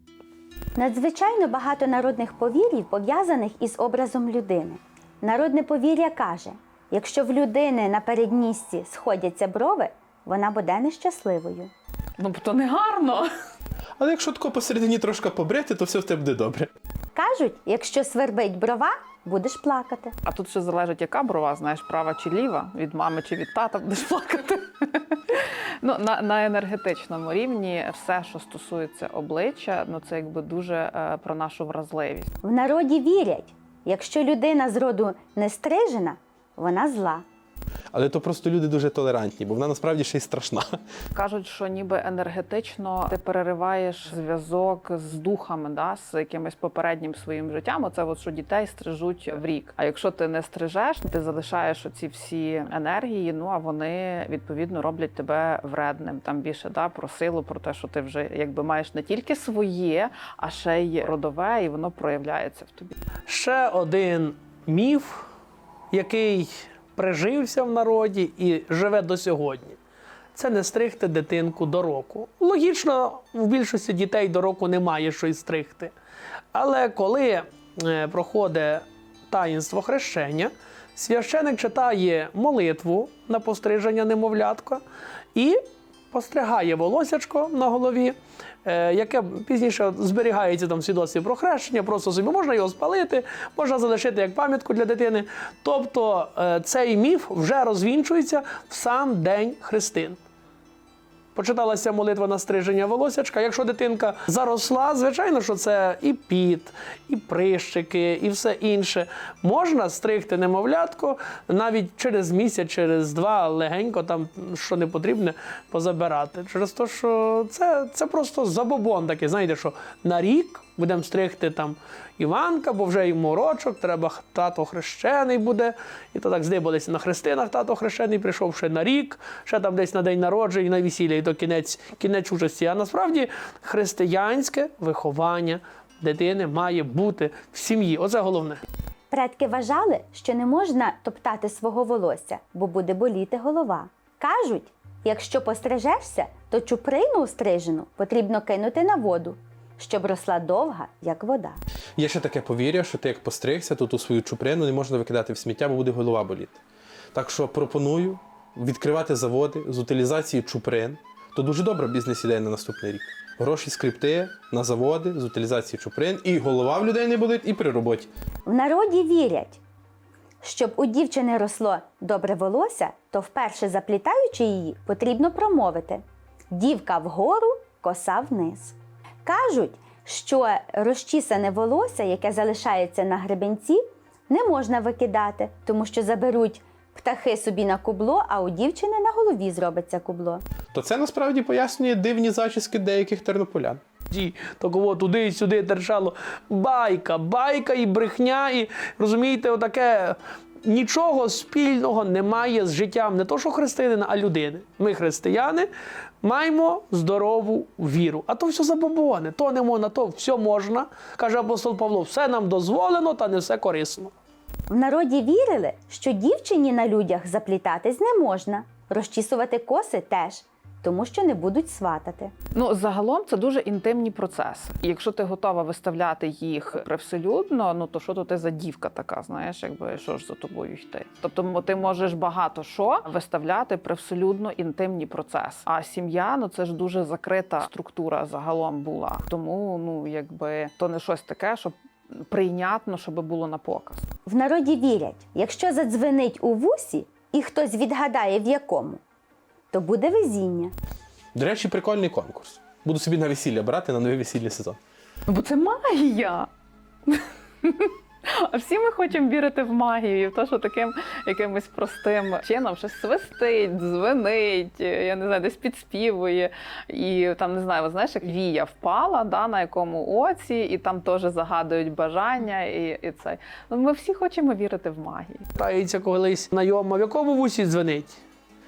Надзвичайно багато народних повір'їв пов'язаних із образом людини. Народне повір'я каже: якщо в людини на переднісці сходяться брови, вона буде нещасливою. Ну, бо то не гарно. Але якщо тако посередині трошки побрити, то все в тебе буде добре. Кажуть, якщо свербить брова, будеш плакати. А тут ще залежить, яка брова, знаєш, права чи ліва, від мами чи від тата будеш плакати. ну, на, на енергетичному рівні все, що стосується обличчя, ну це якби дуже е, про нашу вразливість. В народі вірять, якщо людина з роду не стрижена, вона зла. Але то просто люди дуже толерантні, бо вона насправді ще й страшна. Кажуть, що ніби енергетично ти перериваєш зв'язок з духами, да, з якимось попереднім своїм життям. Оце от що дітей стрижуть в рік. А якщо ти не стрижеш, ти залишаєш оці всі енергії. Ну а вони відповідно роблять тебе вредним. Там більше да про силу, про те, що ти вже якби маєш не тільки своє, а ще й родове, і воно проявляється в тобі. Ще один міф, який прижився в народі і живе до сьогодні. Це не стригти дитинку до року. Логічно, в більшості дітей до року немає що й стригти. Але коли е, проходить таїнство хрещення, священик читає молитву на постриження немовлятка і постригає волосячко на голові, яке пізніше зберігається там свідоцтві про хрещення, просто собі можна його спалити, можна залишити як пам'ятку для дитини. Тобто е, цей міф вже розвінчується в сам день хрестин. Почиталася молитва на стриження волосячка. Якщо дитинка заросла, звичайно, що це і піт, і прищики, і все інше. Можна стригти немовлятко навіть через місяць, через два, легенько там, що не потрібне, позабирати. Через те, що це, це просто забобон такий, знаєте, що на рік будемо стригти там Іванка, бо вже йому рочок, треба тато хрещений буде. І то так здибалися на хрестинах, тато хрещений прийшов ще на рік, ще там десь на день народження, на весілля, і то кінець, кінець участі. А насправді християнське виховання дитини має бути в сім'ї. Оце головне. Предки вважали, що не можна топтати свого волосся, бо буде боліти голова. Кажуть, якщо пострижешся, то чуприну стрижену потрібно кинути на воду, щоб росла довга, як вода. Є ще таке повір'я, що ти як постригся, то ту свою чуприну не можна викидати в сміття, бо буде голова боліти. Так що пропоную відкривати заводи з утилізації чуприн. То дуже добра бізнес-ідея на наступний рік. Гроші скрипти на заводи з утилізації чуприн, і голова в людей не болить, і при роботі. В народі вірять, щоб у дівчини росло добре волосся, то вперше заплітаючи її, потрібно промовити дівка вгору, коса вниз. Кажуть, що розчісане волосся, яке залишається на гребенці, не можна викидати, тому що заберуть птахи собі на кубло, а у дівчини на голові зробиться кубло. То це насправді пояснює дивні зачіски деяких тернополян. Ті, то кого туди і сюди терчало. Байка, байка і брехня, і розумієте, отаке. Нічого спільного немає з життям не то, що християнина, а людини. Ми, християни, маємо здорову віру. А то все забобоне, то не можна, то все можна. Каже апостол Павло, все нам дозволено, та не все корисно. В народі вірили, що дівчині на людях заплітатись не можна, розчісувати коси теж, тому що не будуть сватати. Ну, загалом це дуже інтимні процеси. І якщо ти готова виставляти їх привселюдно, ну то що то ти за дівка така, знаєш, якби що ж за тобою йти? Тобто ти можеш багато що виставляти привселюдно інтимні процеси. А сім'я, ну це ж дуже закрита структура загалом була. Тому ну якби то не щось таке, щоб прийнятно, щоб було на показ. В народі вірять, якщо задзвенить у вусі і хтось відгадає в якому, то буде везіння. До речі, прикольний конкурс. Буду собі на весілля брати на новий весільний сезон. Ну, Бо це магія. А всі ми хочемо вірити в магію, і в те, що таким якимось простим чином щось свистить, дзвенить, я не знаю, десь підспівує. І там не знаю, ви знаєш, як вія впала, да, на якому оці, і там теж загадують бажання, і, і це. Ну, ми всі хочемо вірити в магію. Тається колись знайома, в якому вусі дзвенить.